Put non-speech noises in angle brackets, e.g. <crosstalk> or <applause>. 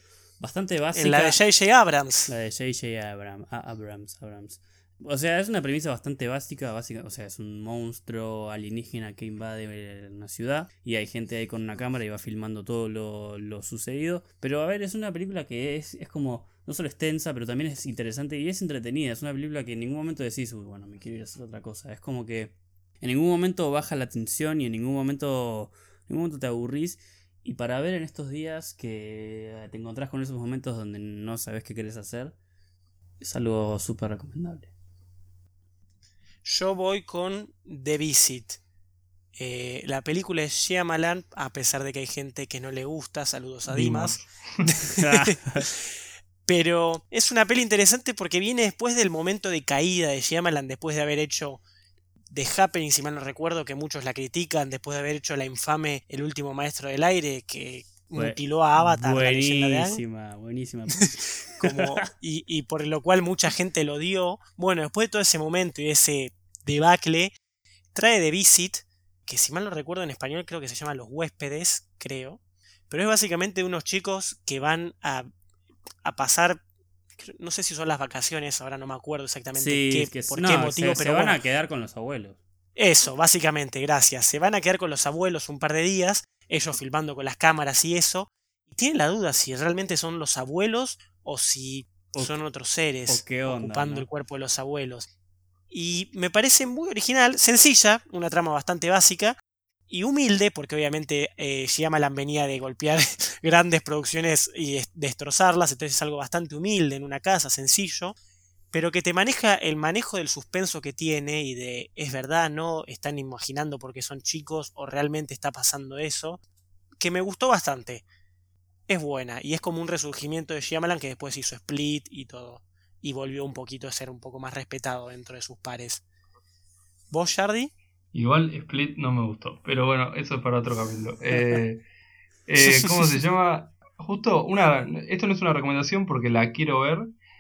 bastante básica. la de J.J. Abrams. La de J.J. Abrams, Abrams, Abrams. O sea, es una premisa bastante básica, básica, o sea, es un monstruo alienígena que invade una ciudad y hay gente ahí con una cámara y va filmando todo lo, sucedido. Pero a ver, es una película que es, es como, no solo extensa, pero también es interesante y es entretenida. Es una película que en ningún momento decís, uy, bueno, me quiero ir a hacer otra cosa. Es como que en ningún momento baja la tensión y en ningún momento, en ningún momento te aburrís. Y para ver en estos días que te encontrás con esos momentos donde no sabes qué querés hacer, es algo súper recomendable. Yo voy con The Visit. Eh, la película es Shyamalan, a pesar de que hay gente que no le gusta, saludos a Dimas. <laughs> <laughs> Pero es una peli interesante porque viene después del momento de caída de Shyamalan, después de haber hecho The Happening, si mal no recuerdo, que muchos la critican después de haber hecho la infame El último maestro del aire, que mutiló a Avatar. Buenísima, buenísima. <laughs> Como, y, y, por lo cual mucha gente lo dio. Bueno, después de todo ese momento y ese debacle, trae The Visit, que si mal no recuerdo en español creo que se llama Los huéspedes, creo. Pero es básicamente unos chicos que van a a pasar, no sé si son las vacaciones, ahora no me acuerdo exactamente Sí, qué, es que por no, qué motivo, se, se pero van bueno, a quedar con los abuelos. eso, básicamente, gracias. Se van a quedar con los abuelos un par de días, ellos filmando con las cámaras y eso, y tienen la duda si realmente son los abuelos o si O- son otros seres onda, ocupando ¿no? el cuerpo de los abuelos. Y me parece muy original, sencilla, una trama bastante básica y humilde, porque obviamente eh, Shyamalan venía de golpear <laughs> grandes producciones y des- destrozarlas, entonces es algo bastante humilde en una casa, sencillo, pero que te maneja el manejo del suspenso que tiene y de es verdad, no están imaginando porque son chicos o realmente está pasando eso, que me gustó bastante. Es buena y es como un resurgimiento de Shyamalan que después hizo Split y todo y volvió un poquito a ser un poco más respetado dentro de sus pares. ¿Vos, Shardy? Igual Split no me gustó, pero bueno, eso es para otro capítulo. <laughs> Eh, eh, ¿Cómo se llama? Justo una, esto no es una recomendación porque la quiero ver.